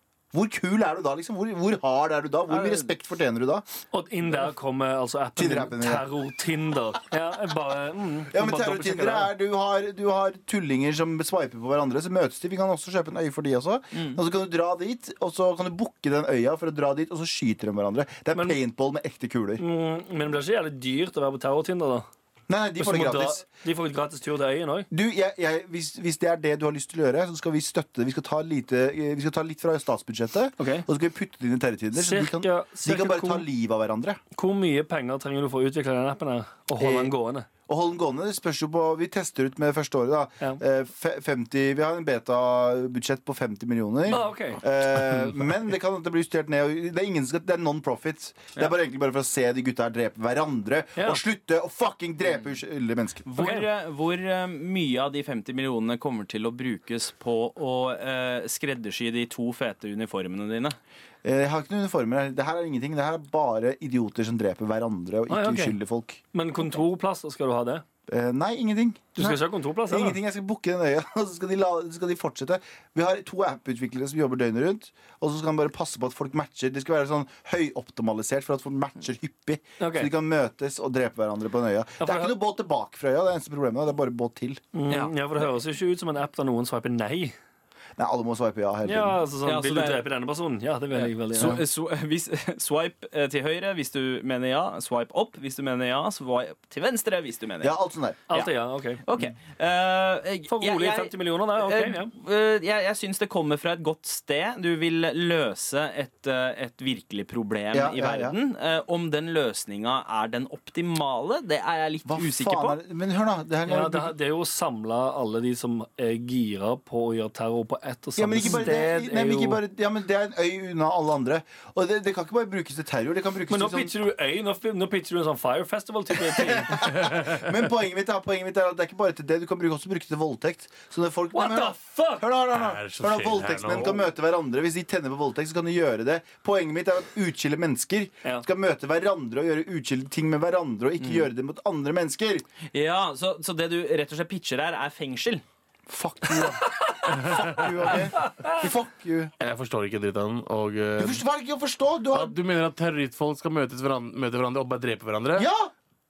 Hvor kul er du da, liksom? Hvor, hvor hard er du da? Hvor mye respekt fortjener du da? Og inn der kommer altså appen Tinder-appen, min ja. Terror-Tinder. Ja, jeg bare, mm, Ja, men bare dobbeltsjekker terrortindere er du har, du har tullinger som sveiper på hverandre, så møtes de. Vi kan også kjøpe en øy for de også. Mm. Og så kan du dra dit, og så kan du booke den øya for å dra dit, og så skyter de hverandre. Det er Men- paintball med ekte kuler. det. Mm, men det blir ikke jævlig dyrt å være på Terror-Tinder, da. Nei, nei, de Hvis du får det må dra- gratis. De får et gratis tur til øyen òg. Du, jeg, jeg, hvis, hvis det er det du har lyst til å gjøre, så skal vi støtte det. Vi skal ta, lite, eh, vi skal ta litt fra statsbudsjettet, Ok. og så skal vi putte det inn i terrortider. Så de kan, Cirka- de cirka kan bare ta hvor- livet av hverandre. Hvor mye penger trenger du for å utvikle den appen her? Og holde Eh. den gående? Og hold den gående. Det spørs jo på Vi tester ut med første året, da. Ja. Eh, fe- 50, vi har en beta-budsjett på 50 millioner. Ah, ok. Eh, men det kan at det blir justert ned. og Det er, ingen som skal, det er non-profit. Det er bare, egentlig bare for å se de gutta her drepe hverandre. Ja. Og slutte å fucking drepe uskyldige mennesker. Hvor, Ok. eh, hvor eh, mye av de 50 millionene kommer til å brukes på å eh, skreddersy de to fete uniformene dine? Eh, Jeg har ikke noen uniformer her. Det her er ingenting. Det her er bare idioter som dreper hverandre, og ikke Ah, ja, ok. uskyldige folk. Men kontorplasser, skal du ha det? Eh, Nei, ingenting. Du skal Nei. ikke ha kontorplass? eller? Ingenting, Jeg skal booke den øya, og så skal de, la, så skal de fortsette. Vi har to app-utviklere som jobber døgnet rundt. Og så skal man bare passe på at folk matcher. Det skal være sånn høyoptimalisert for at folk matcher hyppig. Ok. Så de kan møtes og drepe hverandre på en øya. Det for- er ikke noe båt tilbake fra øya. Det er eneste problemet. Det er bare båt til. Mm, Ja. ja, for Det høres jo ikke ut som en app der noen swiper nei. Nei, alle må sveipe ja hele Ja, tiden. altså sånn, Ja, så Vil du det er- drepe denne personen? Ja, det vil jeg veldig Så, gjerne. så, eh, hvis, swipe eh, til høyre hvis du mener ja. Swipe opp hvis du mener ja. Swipe til venstre hvis du mener ja. Ja, alt sånt der. Alt er ja, ok. Ok. Eh, jeg- For rolig jeg- 50 millioner der, ok. ja. Eh, eh, Jeg, jeg syns det kommer fra et godt sted. Du vil løse et, eh, et virkelig problem Ja, i ja, ja. verden. Eh, Om den løsninga er den optimale, det er jeg litt Hva usikker på. faen er det? Men hør, da. Det her, Ja, det, det er jo å samle alle de som er gira på å gjøre terror på ett og Ja, men samme ikke bare sted. det. Nei, men er jo... ikke bare, ja, men det er en øy unna alle andre. Og det, det kan ikke bare brukes til terror. Det kan brukes Men nå til pitcher du øy, nå, fi- nå pitcher du en sånn Fire Festival-type ting. sånn Men poenget mitt, er, poenget mitt er at det er ikke bare til det. Du kan bruke, også bruke det til voldtekt. Så når folk, What Nei, men hør da. the fuck? Hør da, hør da, hør Hva er da. det Hør som da skjer her voldtektsmenn nå? kan møte hverandre. Hvis de tenner på voldtekt, så kan de gjøre det. Poenget mitt er at uskyldige mennesker Ja. Mm. skal møte hverandre og gjøre uskyldige ting med hverandre, og ikke gjøre det mot andre mennesker. Ja, så, så det du rett og slett pitcher her, er fengsel? Fuck you, da. Fuck you, ok? Fuck you. Jeg forstår ikke dritt av den. Og Du eh, forstår ikke å forstå. Du har at du mener at terroristfolk skal møtes hverandre, møte hverandre og bare drepe hverandre? Ja!